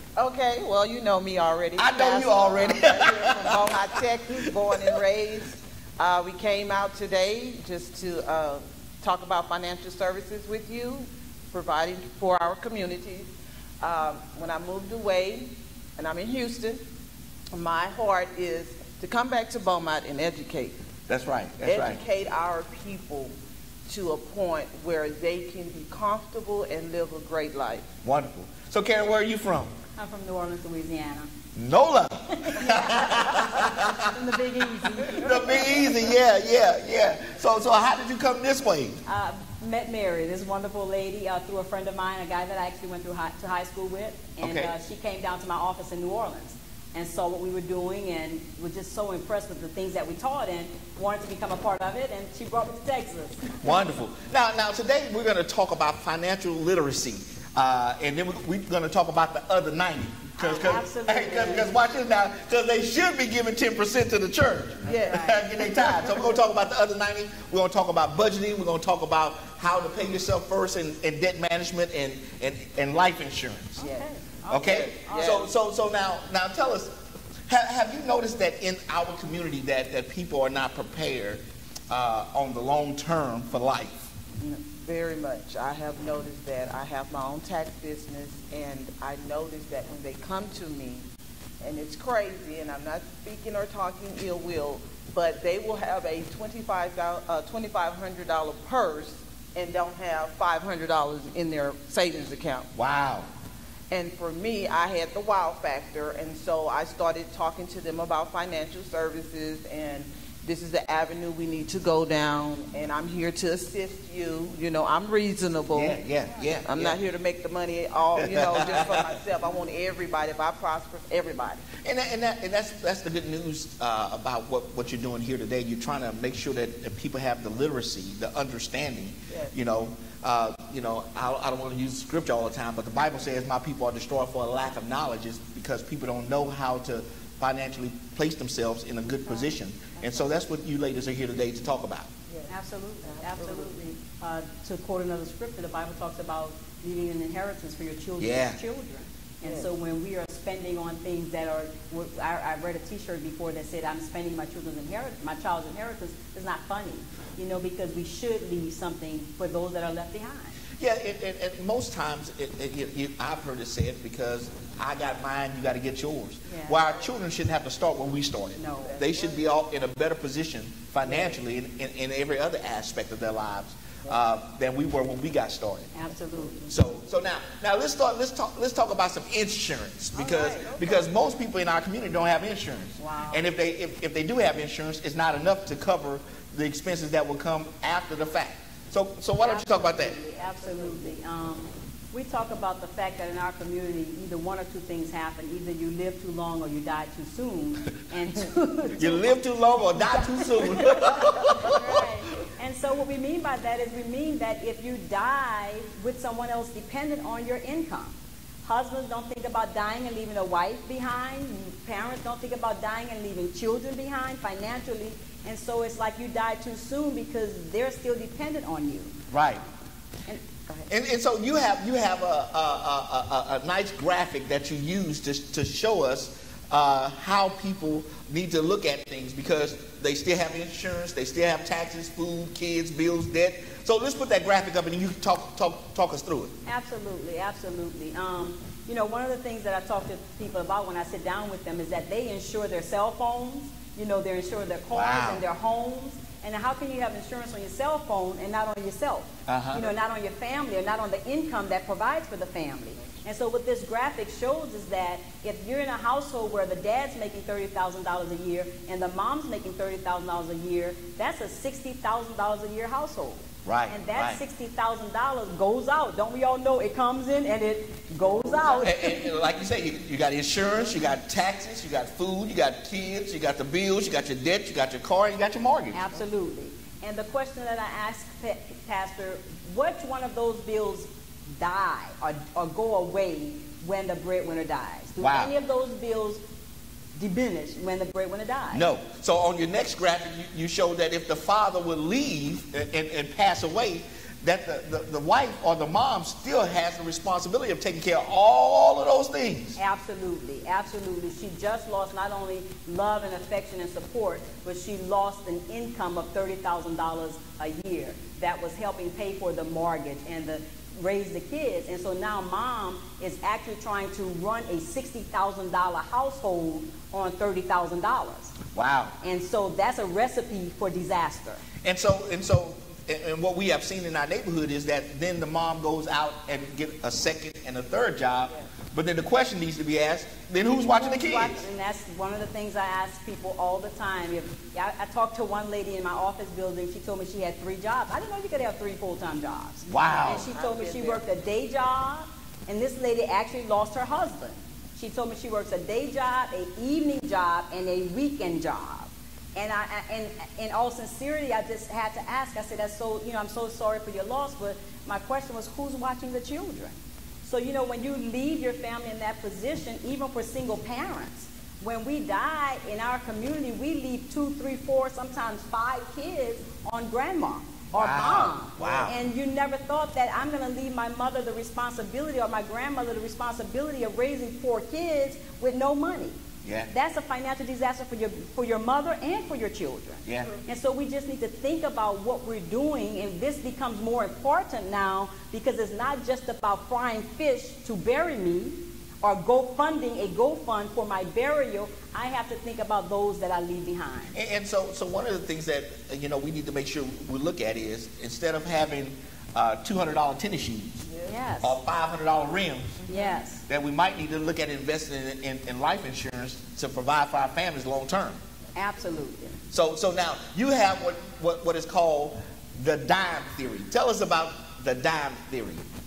Okay, well, you know me already. I know you already. I'm right here from Beaumont, Texas, born and raised. Uh, we came out today just to uh, talk about financial services with you, providing for our communities. Um, when I moved away, and I'm in Houston, my heart is to come back to Beaumont and educate. That's right. That's right. educate our people to a point where they can be comfortable and live a great life. Wonderful. So, Karen, where are you from? I'm from New Orleans, Louisiana. NOLA. From the Big Easy. the Big Easy. Yeah, yeah, yeah. So, so how did you come this way? Uh, met Mary, this wonderful lady, uh, through a friend of mine, a guy that I actually went through high, to high school with, and Okay. uh, she came down to my office in New Orleans and saw what we were doing, and was just so impressed with the things that we taught, and wanted to become a part of it, and she brought me to Texas. Wonderful. Now, now today we're going to talk about financial literacy, uh, and then we- we're going to talk about the other ninety. Because, Absolutely. because watch this now, because they should be giving ten percent to the church. Yeah. Get their tithe. So we're going to talk about the other ninety. We're going to talk about budgeting. We're going to talk about how to pay yourself first, and, and debt management, and, and, and life insurance. Yes. Okay. okay. Yes. So so so now now tell us, have, have you noticed that in our community that, that people are not prepared uh, on the long term for life? Very much. I have noticed that. I have my own tax business, and I noticed that when they come to me, and it's crazy, and I'm not speaking or talking ill will, but they will have a $25, uh, $2,500 purse and don't have $500 in their savings account. Wow. And for me, I had the wow factor, and so I started talking to them about financial services, and this is the avenue we need to go down, and I'm here to assist you. You know, I'm reasonable. Yeah, yeah, yeah. I'm yeah. not here to make the money all, you know, just for myself. I want everybody. If I prosper, everybody. And, that, and, that, and that's that's the good news uh, about what, what you're doing here today. You're trying to make sure that, that people have the literacy, the understanding. Yes. You know, uh, you know. I, I don't want to use scripture all the time, but the Bible says, "My people are destroyed for a lack of knowledge," is because people don't know how to financially place themselves in a good position. And so that's what you ladies are here today to talk about. Absolutely, absolutely. Uh, to quote another scripture, the Bible talks about leaving an inheritance for your children's Yeah. children. And Yes. so when we are spending on things that are, I, I read a T-shirt before that said, "I'm spending my children's inheritance, my child's inheritance." It's not funny, you know, because we should leave something for those that are left behind. Yeah, and, and, and most times it, it, you, you, I've heard it said because I got mine, you got to get yours. Yeah. Well, our children shouldn't have to start where we started. No. They should be all in a better position financially in, in, in every other aspect of their lives uh, than we were when we got started. Absolutely. So, so now, now let's start. Let's talk. Let's talk about some insurance because right, okay. because most people in our community don't have insurance. Wow. And if they if, if they do have insurance, it's not enough to cover the expenses that will come after the fact. So, so why don't you talk about that? Absolutely. Um, we talk about the fact that in our community, either one or two things happen. Either you live too long or you die too soon. And two, You live too long or die too soon. Right. And so what we mean by that is we mean that if you die with someone else dependent on your income, husbands don't think about dying and leaving a wife behind, parents don't think about dying and leaving children behind financially, and so it's like you die too soon because they're still dependent on you. right. And. And, and so you have you have a, a, a, a, a nice graphic that you use to, to show us uh, how people need to look at things because they still have insurance, they still have taxes, food, kids, bills, debt. So let's put that graphic up and you can talk talk talk us through it. Absolutely, absolutely. Um, you know, one of the things that I talk to people about when I sit down with them is that they insure their cell phones, you know, they insure their cars Wow. and their homes. And how can you have insurance on your cell phone and not on yourself? Uh-huh. You know, not on your family or not on the income that provides for the family. And so what this graphic shows is that if you're in a household where the dad's making $30,000 a year and the mom's making $30,000 a year, that's a $60,000 a year household. Right, And that right. sixty thousand dollars goes out. Don't we all know it comes in and it goes out? And, and- and like you say, you, you got insurance, you got taxes, you got food, you got kids, you got the bills, you got your debt, you got your car, you got your mortgage. Absolutely. And the question that I asked Pastor, which one of those bills die or, or go away when the breadwinner dies? Do Wow. any of those bills diminish when the breadwinner dies? No. So on your next graphic, you, you show that if the father would leave and, and, and pass away, that the, the, the wife or the mom still has the responsibility of taking care of all of those things. Absolutely, absolutely. She just lost not only love and affection and support, but she lost an income of $30,000 a year that was helping pay for the mortgage and the raise the kids. And so now mom is actually trying to run a $60,000 household on $30,000. Wow. And so that's a recipe for disaster. And so, and so, and, what we have seen in our neighborhood is that then the mom goes out and get a second and a third job. But then the question needs to be asked: Then who's watching the kids? Watch- And that's one of the things I ask people all the time. If I, I talked to one lady in my office building, she told me she had three jobs. I didn't know you could have three full-time jobs. Wow. And she told me she there. worked a day job, and this lady actually lost her husband. She told me she works a day job, a evening job, and a weekend job. And I, I- and in all sincerity, I just had to ask. I said, "That's so, you know, I'm so sorry for your loss." But my question was, who's watching the children? So, you know, when you leave your family in that position, even for single parents, when we die in our community, we leave two, three, four, sometimes five kids on grandma or Wow. mom. Wow. And you never thought that I'm going to leave my mother the responsibility or my grandmother the responsibility of raising four kids with no money. Yeah. That's a financial disaster for your for your mother and for your children. Yeah. And so we just need to think about what we're doing, and this becomes more important now because it's not just about frying fish to bury me or go funding a GoFund for my burial. I have to think about those that I leave behind. And, and so, so one of the things that you know we need to make sure we look at is instead of having uh, two hundred dollar tennis shoes Yes. or five hundred dollar rims, Yes. that we might need to look at investing in, in, in life insurance to provide for our families long term. Absolutely. So, so now you have what, what, what is called the dime theory. Tell us about the dime theory.